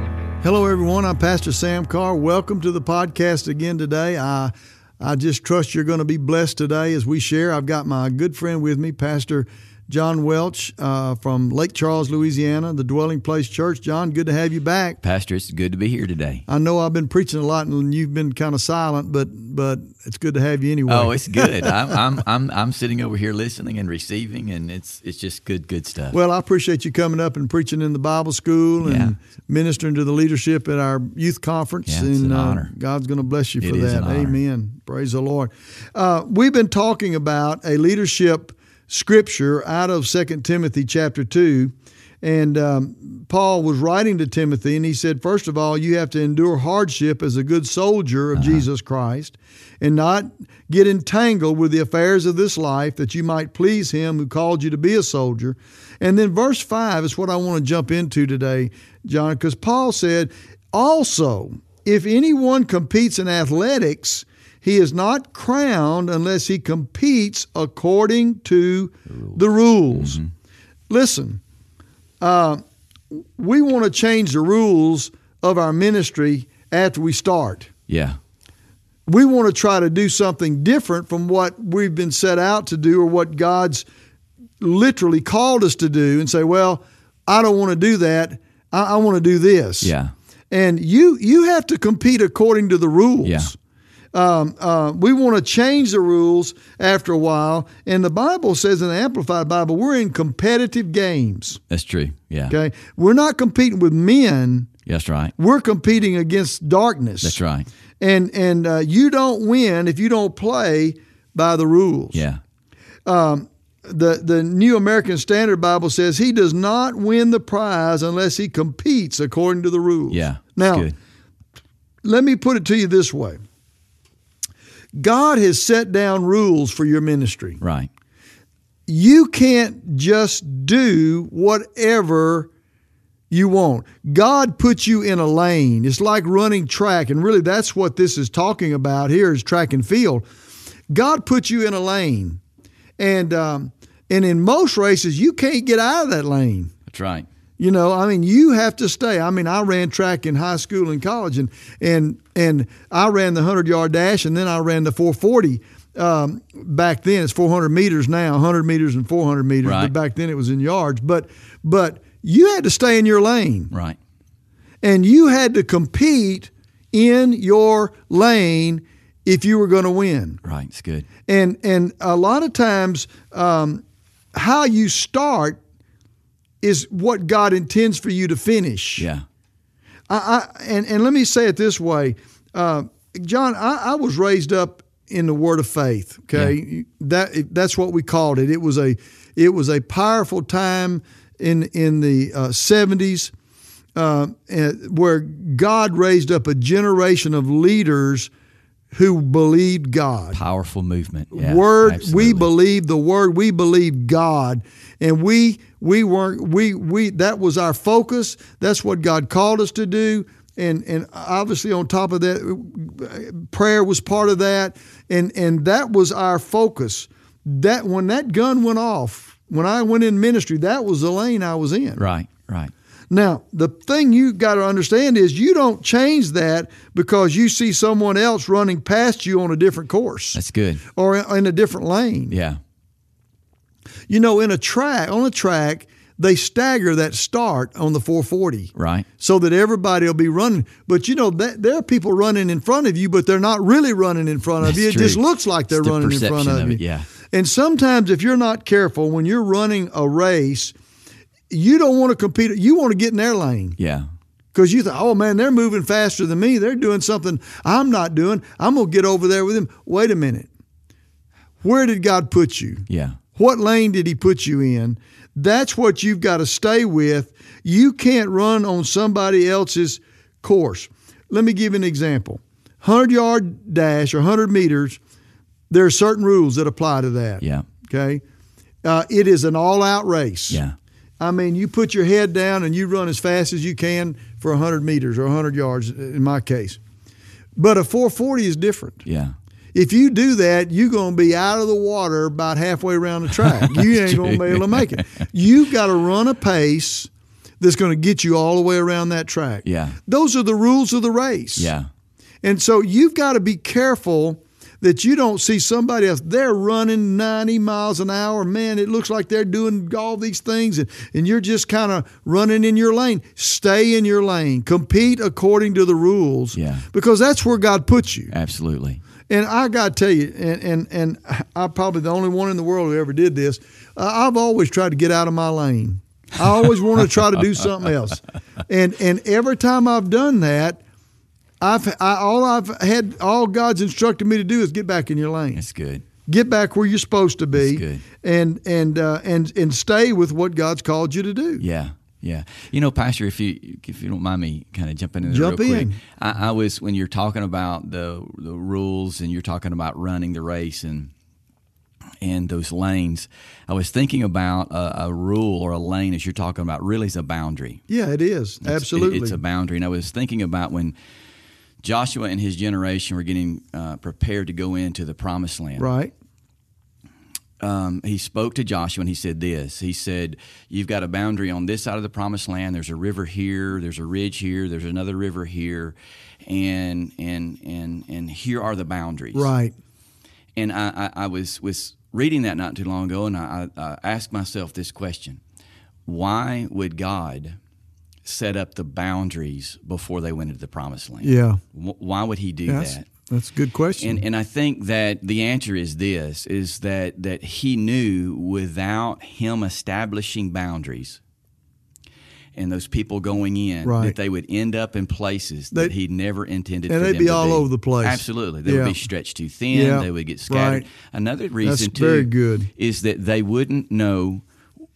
Hello, everyone. I'm Pastor Sam Carr. Welcome to the podcast again today. I, I just trust you're going to be blessed today as we share. I've got my good friend with me, Pastor John Welch uh, from Lake Charles, Louisiana, the Dwelling Place Church. John, good to have you back. Pastor, it's good to be here today. I know I've been preaching a lot and you've been kind of silent, but but it's good to have you anyway. Oh, it's good. I'm, I'm I'm I'm sitting over here listening and receiving, and it's it's just good good stuff. Well, I appreciate you coming up and preaching in the Bible school and Yeah. ministering to the leadership at our youth conference. Yeah, and it's an uh, honor. God's going to bless you for It is that. an honor. Amen. Praise the Lord. Uh, we've been talking about a leadership scripture out of 2 Timothy chapter 2. And um, Paul was writing to Timothy, and he said, First of all, you have to endure hardship as a good soldier Uh-huh. of Jesus Christ and not get entangled with the affairs of this life that you might please him who called you to be a soldier. And then verse 5 is what I want to jump into today, John, because Paul said, also, if anyone competes in athletics, he is not crowned unless he competes according to the rules. Listen, uh, we want to change the rules of our ministry after we start. Yeah, We want to try to do something different from what we've been set out to do or what God's literally called us to do and say, well, I don't want to do that. I, I want to do this yeah, and you you have to compete according to the rules. Yeah. Um, uh, we want to change the rules after a while, and the Bible says in the Amplified Bible, we're in competitive games. that's true. Yeah, Okay, we're not competing with men; that's right. we're competing against darkness. That's right. And and uh, you don't win if you don't play by the rules Yeah, the, the New American Standard Bible says he does not win the prize unless he competes according to the rules. Yeah, that's Now, good. let me put it to you this way God has set down rules for your ministry. right. You can't just do whatever you want. God puts you in a lane. It's like running track, and really that's what this is talking about here is track and field. God puts you in a lane, and um, and in most races you can't get out of that lane. That's right. You know, I mean, you have to stay. I mean, I ran track in high school and college, and and and I ran the hundred yard dash, and then I ran the four forty. Um, back then, it's four hundred meters now, hundred meters and four hundred meters. But Right. back then, it was in yards. But but you had to stay in your lane, Right. and you had to compete in your lane if you were going to win Right. It's good. and and a lot of times um, how you start is what God intends for you to finish. Yeah. I, I and and let me say it this way, uh, John. I, I was raised up in the Word of faith. Okay, that that's what we called it. It was a it was a powerful time in in the seventies. Uh, and- where God raised up a generation of leaders who believed God Powerful movement. Yeah, word we absolutely. believe the word we believe god and we we weren't we we that was our focus that's what god called us to do and and obviously on top of that prayer was part of that and and that was our focus that when that gun went off when i went in ministry that was the lane i was in Right. Right. now, the thing you got to understand is you don't change that because you see someone else running past you on a different course That's good. or in a different lane. Yeah. You know, in a track, on a track, they stagger that start on the 440 Right. so that everybody will be running. But you know, that, there are people running in front of you, but they're not really running in front of That's you. true. It just looks like It's they're the running in front perception of, of you. it, yeah. And sometimes, if you're not careful, when you're running a race, you don't want to compete. You want to get in their lane Yeah. because you think, oh man, they're moving faster than me. They're doing something I'm not doing. I'm going to get over there with them. Wait a minute. Where did God put you? Yeah. What lane did he put you in? That's what you've got to stay with. You can't run on somebody else's course. Let me give you an example 100 yard dash or 100 meters, there are certain rules that apply to that. Yeah. Okay. Uh, it is an all out race. Yeah. I mean, you put your head down and you run as fast as you can for 100 meters or 100 yards in my case. But a 440 is different. Yeah. If you do that, you're going to be out of the water about halfway around the track. You ain't going to be able to make it. You've got to run a pace that's going to get you all the way around that track. Yeah. Those are the rules of the race. Yeah. And so you've got to be careful that you don't see somebody else. They're running 90 miles an hour. Man, it looks like they're doing all these things, and, and you're just kind of running in your lane. Stay in your lane. Compete according to the rules Yeah. because that's where God puts you. Absolutely. And I got to tell you, and, and, and I'm probably the only one in the world who ever did this. Uh, I've always tried to get out of my lane. I always want to try to do something else. And, and every time I've done that, I've, I, all I've had, all God's instructed me to do is get back in your lane That's good. get back where you're supposed to be That's good. and and uh, and and stay with what God's called you to do. Yeah, yeah. You know, Pastor, if you if you don't mind me kind of jumping in there Jump real quick, in. I, I was when you're talking about the the rules and you're talking about running the race and and those lanes, I was thinking about a, a rule or a lane as you're talking about really is a boundary. Yeah, it is. It's- Absolutely. It's a boundary. And I was thinking about when Joshua and his generation were getting uh, prepared to go into the promised land right. um, he spoke to Joshua and he said this. He said, You've got a boundary on this side of the promised land. There's a river here, there's a ridge here, there's another river here, and and and and here are the boundaries. Right. And I, I, I was was reading that not too long ago and I, I, I asked myself this question. Why would God set up the boundaries before they went into the promised land? Yeah. Wh- Why would he do That's that? that's a good question. And and I think that the answer is this is that that he knew without him establishing boundaries and those people going in Right. that they would end up in places that They- he never intended and for they'd them be to all be. over the place. Absolutely. They Yeah. would be stretched too thin, Yeah. they would get scattered. Right. Another reason too very good. is that they wouldn't know